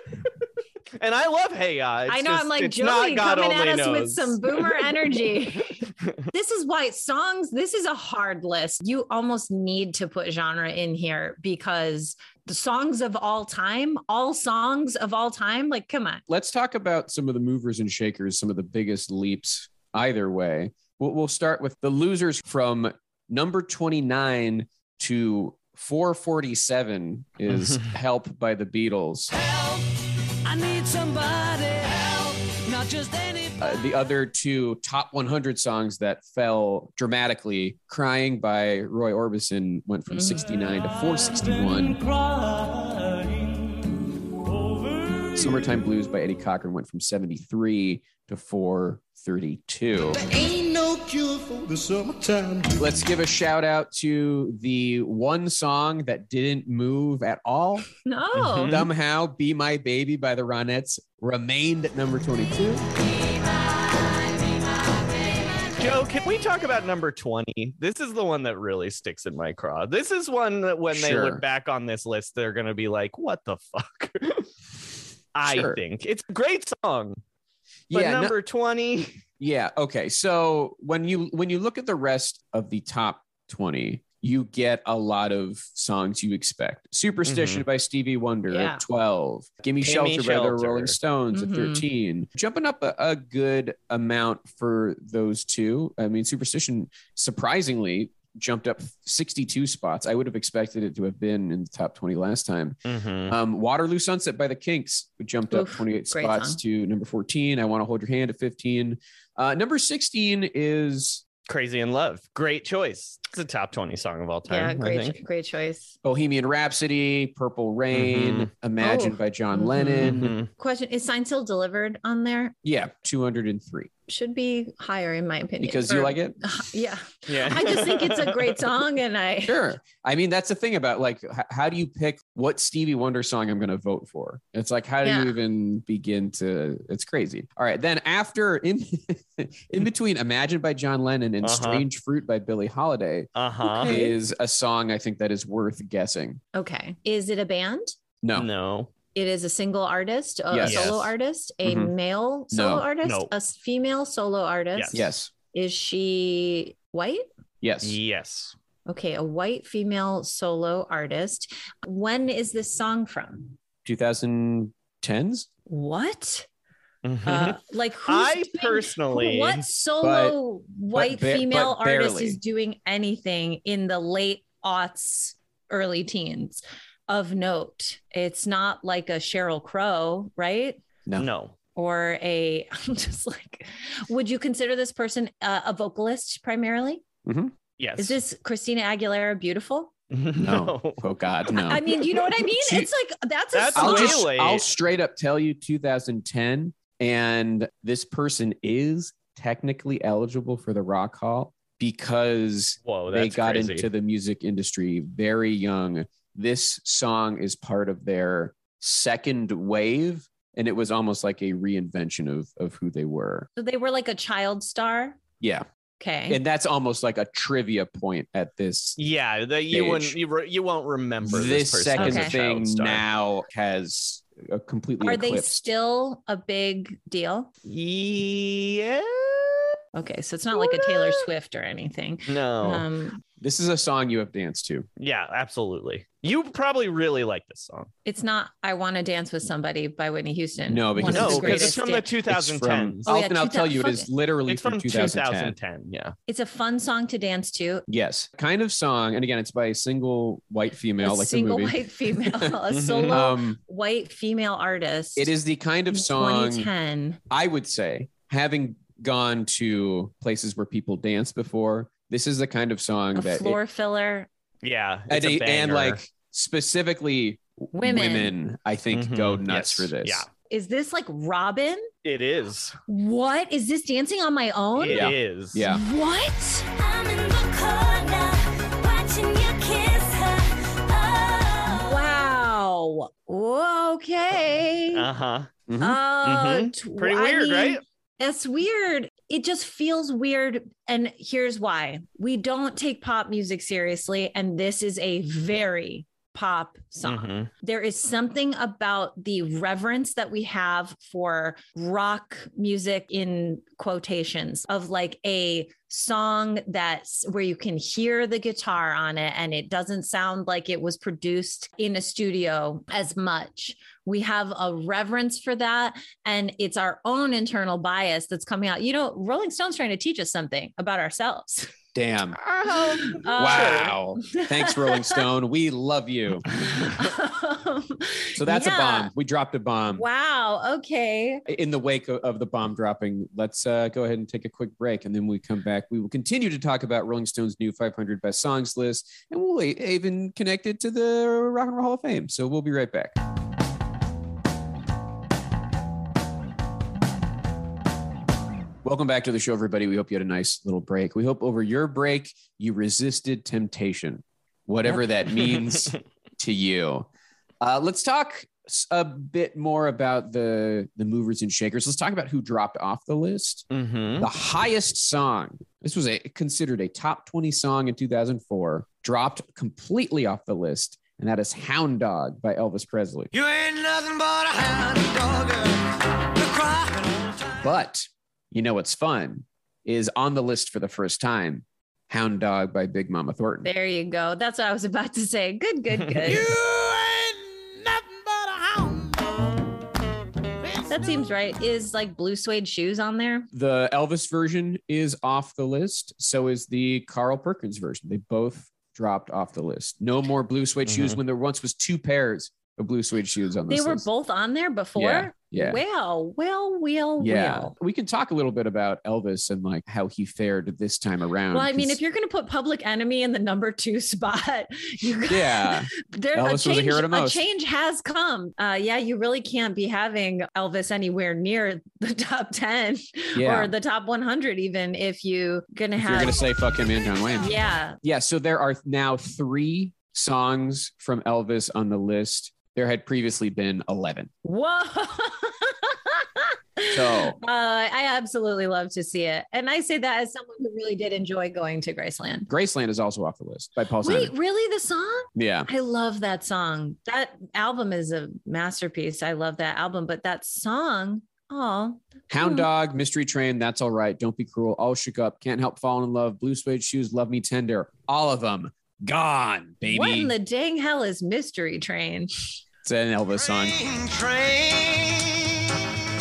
and I love hey ya. It's I know. just- I'm like it's not Joey God coming at only us with knows. some boomer energy. this is why songs. This is a hard list. You almost need to put genre in here because the songs of all time, all songs of all time. Like, come on. Let's talk about some of the movers and shakers, some of the biggest leaps either way. We'll, we'll start with the losers from number 29 to 447 is Help by the Beatles. Help, I need somebody help, not just anybody. uh, the other two top 100 songs that fell dramatically crying by roy orbison went from 69 to 461 summertime blues by eddie cochran went from 73 to 432 Ain't no cure for the summertime. let's give a shout out to the one song that didn't move at Mm-hmm. all No. Mhm. somehow be my baby by the ronettes remained at number 22 Joe, can we talk about number 20? This is the one that really sticks in my craw. This is one that when they Sure. look back on this list, they're going to be like, what the fuck? I Sure. think it's a great song, but no- number 20. Yeah. Okay. So when you when you look at the rest of the top twenty, you get a lot of songs you expect. Superstition by Stevie Wonder Yeah. at twelve. Gimme Gimme Shelter, by the Shelter. Rolling Stones Mhm. at thirteen. Jumping up a, a good amount for those two. I mean, Superstition surprisingly jumped up 62 spots. I would have expected it to have been in the top 20 last time. Uh, Mm-hmm. Um, Waterloo Sunset by the Kinks jumped up Oof, 28 great spots song. to number 14. I Want to Hold Your Hand at 15. Uh, number 16 is Crazy in Love. Great choice. It's a top 20 song of all time. Yeah, I great, think. cho- great choice. Bohemian Rhapsody, Purple Rain, Imagine Oh. by John Mhm. Lennon. Mhm. Question: Is "Sign Still Delivered" on there? Yeah, 203. Should be higher, in my opinion. Because you Or- like it? Yeah, Yeah. I just think it's a great song, and I Sure. I mean, that's the thing about like, h- how do you pick what Stevie Wonder song I'm going to vote for? It's like, how do Yeah. you even begin to? It's crazy. All right. Then after, in, in between Imagine by John Lennon and Uh-huh. Strange Fruit by Billie Holiday, Uh huh. Okay. is a song I think that is worth guessing. okay. Is it a band? No, No. It is a single artist, a Yes. solo Yes. artist, a Mhm. male solo No. artist, No. a s- female solo artist. yes, Is she white? yes. Yes. Okay, a white female solo artist. When is this song from? 2010s. What? Mhm. Uh, like who's I doing- personally. what solo white ba- female but artist is barely. doing anything in the late aughts, early teens? Of note, it's not like a Cheryl Crow, right? No. or a I'm just like would you consider this person uh, a vocalist primarily Yes. is this christina aguilera beautiful no? Oh God, no. i mean you know what i mean She- it's like that's a That's song. I'll way just late. I'll straight up tell you 2010, and this person is technically eligible for the Rock Hall because Whoa, they Oh, that's got crazy. into the music industry very young. This song is part of their second wave and it was almost like a reinvention of of who they were. So they were like a child star. Yeah, Okay. and that's almost like a trivia point at this. Yeah, the, you wouldn't Stage. you, re, you won't remember This, this, person second as a Okay. thing child star. now has a completely Are they eclipsed. still a big deal? Yeah. Okay, so it's not like a Taylor Swift or anything. Oh. No. Um, this is a song you have danced to. yeah, absolutely. You probably really like this song. it's not "I Want to Dance with Somebody" by Whitney Houston. No, One because- of the No, because it's greatest from hits. the It's from- 2010s. Oh, I'll, yeah, and I'll tell you, it 2000 is literally it's from 2010. 2010. Yeah. It's a fun song to dance to. Yes, kind of song, and again, it's by a single white female, a like single the movie. white female, a Mhm. solo um, white female artist. it is the kind in of song 2010. I would say, having gone to places where people dance before, this is the kind of song A that it- floor filler. Yeah. and, it's a a- and banger. like specifically Women. women, I think go Mhm, nuts yes, for this. yeah. Is this like Robin? it is. What is this dancing on my own? It is. Yeah. Yeah. What? I'm in the corner watching you kiss her. Oh. Wow. Okay. Uh huh. Mhm. Uh, mhm. tw- Pretty I weird, mean, right? That's weird. It just feels weird. And here's why we don't take pop music seriously. And this is a very pop song. Mhm. There is something about the reverence that we have for rock music in quotations of like a song that's where you can hear the guitar on it and it doesn't sound like it was produced in a studio as much. We have a reverence for that. And it's our own internal bias that's coming out. You know, Rolling Stone's trying to teach us something about ourselves. Damn. Um, Wow. Thanks, Rolling Stone. We love you. Um, So that's yeah. a bomb. We dropped a bomb. Wow. Okay. in the wake of- of the bomb dropping, let's uh, go ahead and take a quick break. And then we come back. We will continue to talk about Rolling Stone's new 500 best songs list, and we'll e- even connect it to the Rock and Roll Hall of Fame. So we'll be right back. Welcome back to the show, everybody. We hope you had a nice little break. We hope over your break, you resisted temptation, whatever that means to you. Uh, let's talk s- a bit more about the the movers and shakers. Let's talk about who dropped off the list. Hmm? Mhm. The highest song. This was a considered a top 20 song in 2004, dropped completely off the list, and that is Hound Dog by Elvis Presley. You ain't nothing but a hound dog. girl. You're crying all the time. But you know what's fun is on the list for the first time, Hound Dog by Big Mama Thornton. There you go. That's what I was about to say. Good, good, You good. ain't nothing but a hound dog. that seems right. Is like blue suede shoes on there? The Elvis version is off the list. So is the Carl Perkins version. They both dropped off the list. No more blue suede shoes when there once was two pairs of blue suede shoes on Mm-hmm. They this were list. both on there before. Yeah. Well, well, well, yeah. well. We can talk a little bit about Elvis and like how he fared this time around. Well, I Um, mean, 'cause- if you're going to put Public Enemy in the number two spot, you yeah, there Elvis a was a change. hero to most. change has come. Uh, yeah, you really can't be having Elvis anywhere near the top ten Yeah. or the top 100, even if you're gonna if have. you're gonna say fuck him and John Wayne. yeah, Yeah, so there are now three songs from Elvis on the list. There had previously been 11. Whoa. So- Uh, I absolutely love to see it. And I say that as someone who really did enjoy going to Graceland. Graceland is also off the list by Paul Wait, Simon. really? The song? Yeah. I love that song. That album is a masterpiece. I love that album, but that song, oh, Hound Hmm. Dog, Mystery Train, That's All Right, Don't Be Cruel, All Shook Up, Can't Help Falling in Love, Blue Suede Shoes, Love Me Tender, all of them gone, baby. what in the dang hell is Mystery Train? it's an Elvis song. Train,